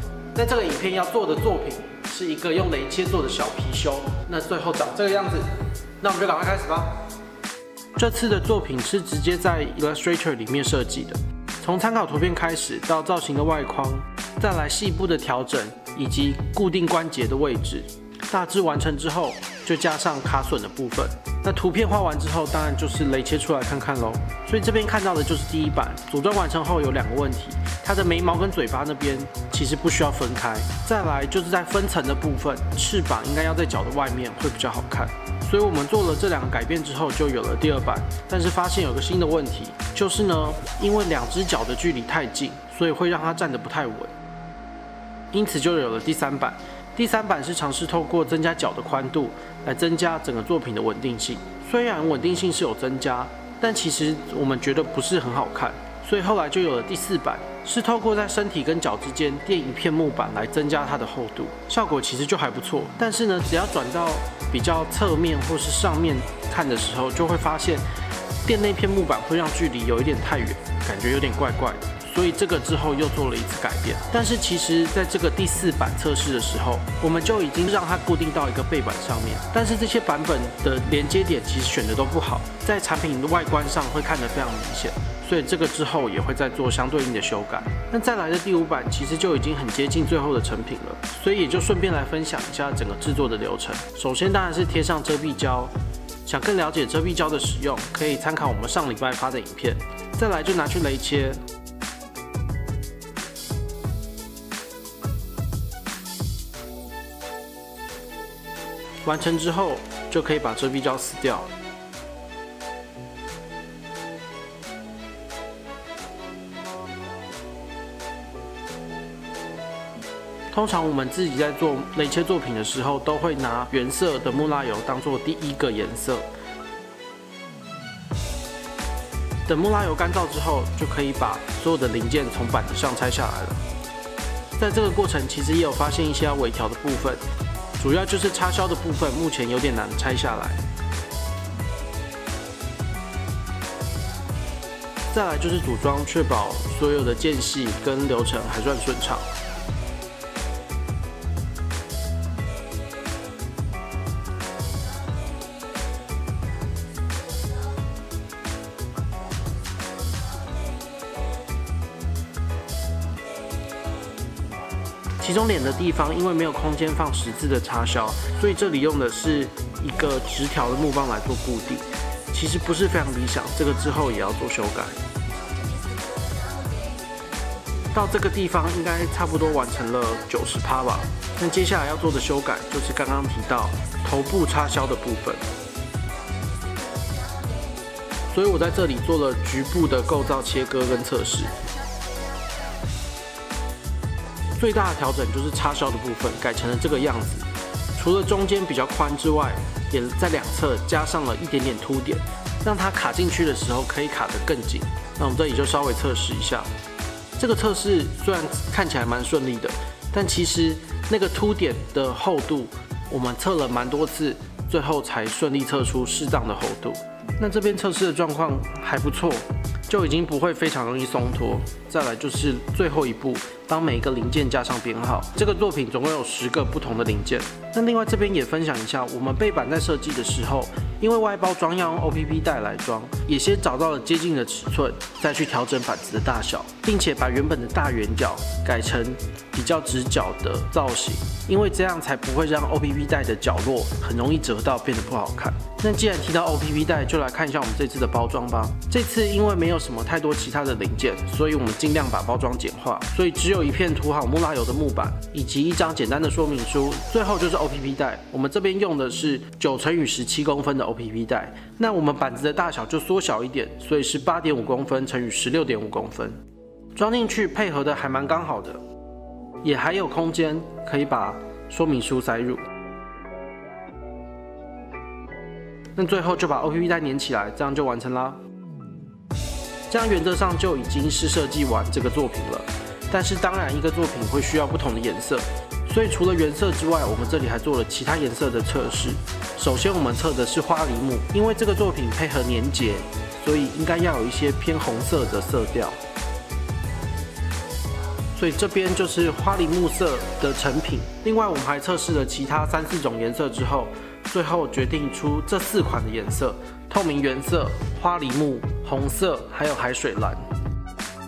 在这个影片要做的作品是一个用雷切做的小貔貅，那最后长这个样子。那我们就赶快开始吧。这次的作品是直接在 Illustrator 里面设计的，从参考图片开始到造型的外框，再来细部的调整以及固定关节的位置，大致完成之后就加上卡榫的部分。那图片画完之后，当然就是雷切出来看看喽。所以这边看到的就是第一版组装完成后有两个问题，它的眉毛跟嘴巴那边其实不需要分开。再来就是在分层的部分，翅膀应该要在脚的外面会比较好看。所以我们做了这两个改变之后，就有了第二版。但是发现有个新的问题，就是呢，因为两只脚的距离太近，所以会让它站得不太稳。因此就有了第三版。第三版是尝试透过增加脚的宽度来增加整个作品的稳定性。虽然稳定性是有增加，但其实我们觉得不是很好看。所以后来就有了第四版，是透过在身体跟脚之间垫一片木板来增加它的厚度，效果其实就还不错。但是呢，只要转到比较侧面或是上面看的时候，就会发现垫那片木板会让距离有一点太远，感觉有点怪怪的。所以这个之后又做了一次改变，但是其实在这个第四版测试的时候，我们就已经让它固定到一个背板上面。但是这些版本的连接点其实选的都不好，在产品的外观上会看得非常明显。所以这个之后也会再做相对应的修改。那再来的第五版其实就已经很接近最后的成品了，所以也就顺便来分享一下整个制作的流程。首先当然是贴上遮蔽胶，想更了解遮蔽胶的使用，可以参考我们上礼拜发的影片。再来就拿去雷切。完成之后，就可以把遮蔽胶撕掉。通常我们自己在做雷切作品的时候，都会拿原色的木蜡油当做第一个颜色。等木蜡油干燥之后，就可以把所有的零件从板子上拆下来了。在这个过程，其实也有发现一些微调的部分。主要就是插销的部分，目前有点难拆下来。再来就是组装，确保所有的间隙跟流程还算顺畅。其中脸的地方，因为没有空间放十字的插销，所以这里用的是一个直条的木棒来做固定，其实不是非常理想，这个之后也要做修改。到这个地方应该差不多完成了九十趴吧，那接下来要做的修改就是刚刚提到头部插销的部分，所以我在这里做了局部的构造切割跟测试。最大的调整就是插销的部分改成了这个样子，除了中间比较宽之外，也在两侧加上了一点点凸点，让它卡进去的时候可以卡得更紧。那我们这里就稍微测试一下，这个测试虽然看起来蛮顺利的，但其实那个凸点的厚度，我们测了蛮多次，最后才顺利测出适当的厚度。那这边测试的状况还不错。就已经不会非常容易松脱。再来就是最后一步，帮每一个零件加上编号。这个作品总共有十个不同的零件。那另外这边也分享一下，我们背板在设计的时候，因为外包装要用 OPP 袋来装，也先找到了接近的尺寸，再去调整板子的大小，并且把原本的大圆角改成比较直角的造型，因为这样才不会让 OPP 袋的角落很容易折到，变得不好看。那既然提到 OPP 袋，就来看一下我们这次的包装吧。这次因为没有什么太多其他的零件，所以我们尽量把包装简化，所以只有一片涂好木蜡油的木板，以及一张简单的说明书。最后就是 OPP 袋，我们这边用的是九乘以十七公分的 OPP 袋。那我们板子的大小就缩小一点，所以是八点五公分乘以十六点五公分，装进去配合的还蛮刚好的，也还有空间可以把说明书塞入。那最后就把 OPP 带粘起来，这样就完成啦。这样原则上就已经是设计完这个作品了。但是当然，一个作品会需要不同的颜色，所以除了原色之外，我们这里还做了其他颜色的测试。首先我们测的是花梨木，因为这个作品配合年节，所以应该要有一些偏红色的色调。所以这边就是花梨木色的成品。另外我们还测试了其他三四种颜色之后，最后决定出这四款的颜色：透明原色、花梨木、红色，还有海水蓝。